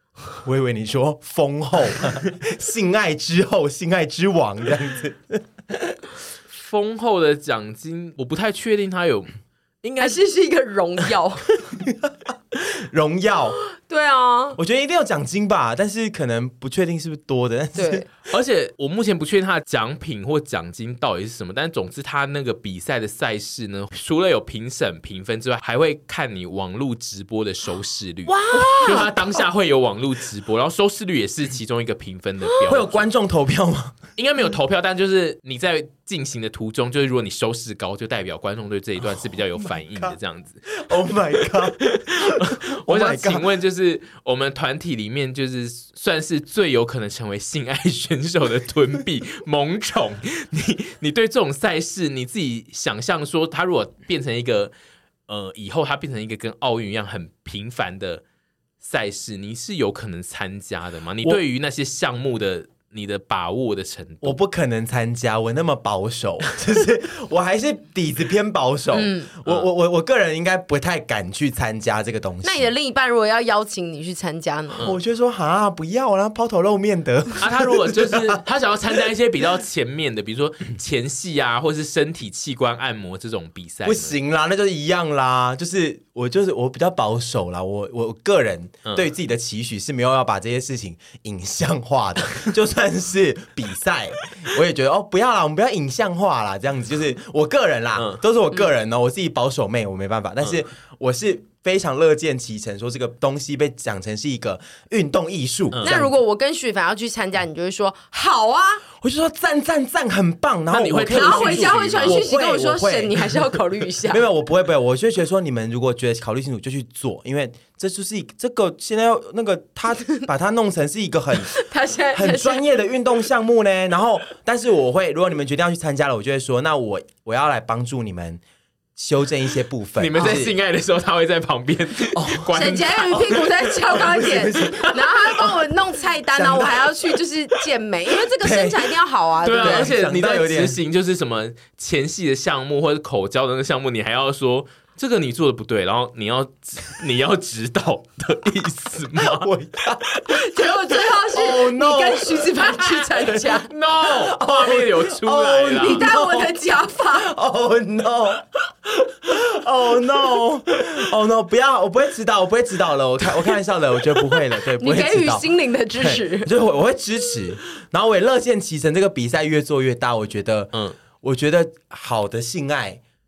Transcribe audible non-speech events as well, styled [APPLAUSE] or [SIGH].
我以为你说丰厚 [LAUGHS] 性爱之后，性爱之王这样子，丰厚的奖金，我不太确定他有，应该还是是一个荣耀？荣耀，对啊，我觉得一定有奖金吧，但是可能不确定是不是多的，但是对， [LAUGHS] 而且我目前不确定他的奖品或奖金到底是什么，但总之他那个比赛的赛事呢，除了有评审评分之外，还会看你网络直播的收视率。哇！就他当下会有网络直播，然后收视率也是其中一个评分的 [LAUGHS] 标准。会有观众投票吗？应该没有投票，但就是你在进行的途中，就是如果你收视高，就代表观众对这一段是比较有反应的这样子。 Oh my god！我 Oh 想 my God 请问，就是我们团体里面，就是算是最有可能成为性爱选手的臀比萌宠，你你对这种赛事，你自己想象说，它如果变成一个呃，以后它变成一个跟奥运一样很频繁的赛事，你是有可能参加的吗？你我对于那些项目的你的把握的程度，我不可能参加，我那么保守， [LAUGHS] 就是我还是底子偏保守。嗯我我我我个人应该不太敢去参加这个东西。那你的另一半如果要邀请你去参加呢？我就说哈，不要啦，抛头露面的。啊，他如果就是他想要参加一些比较前面的，比如说前戏啊，或是身体器官按摩这种比赛呢，不行啦，那就是一样啦，就是我就是我比较保守啦，我我个人嗯对自己的期许是没有要把这些事情影像化的， [LAUGHS] 就算是比赛，我也觉得哦不要啦，我们不要影像化啦，这样子就是我个人啦，嗯都是我个人哦，我自己保守妹我没办法，但嗯是我是非常乐见其成，说这个东西被讲成是一个运动艺术，这嗯那样如果我跟许凡要去参加，你就会说好啊，我就说赞赞赞，很棒，然后那你会我可以特然别后回家会传讯息我会跟我说：“我会沈，你还是要考虑一下没。有，没有我不会，不会，我就觉得说，你们如果觉得考虑清楚就去做，因为这就是一这个现在要那个他把它弄成是 [LAUGHS] 一个很” [LAUGHS] 他现在很专业的运动项目呢。然后，但是我会，如果你们决定要去参加了，我就会说，那我我要来帮助你们修正一些部 [LAUGHS] 分。你们在就是性爱的时候，他会在旁边 [LAUGHS] 观沈杰察。宇屁股再翘 [LAUGHS] 高一点， [LAUGHS] 然后他帮我弄菜单，然后我还要去就是健美，因为这个身材一定要好啊，对不啊，对？而且你在想到有执点行就是什么前戏的项目或者口交的那个项目，你还要说这个你做的不对，然后你要你要指导的意思吗 [LAUGHS] [LAUGHS] 我结果最后 Oh, 是你 no，Oh 跟徐子凡去参加， ？No，画面流出来了。你戴我的假发， Oh no! Oh no! Oh no! 不要，我不会指导，我不会指导了。我开我开玩笑的，我觉得不会了。对，不你会给指予导。心灵的支持对，就是我我会支持，然后我也乐见其成。这个比赛越做越大，我觉得，嗯嗯，我觉得好的性爱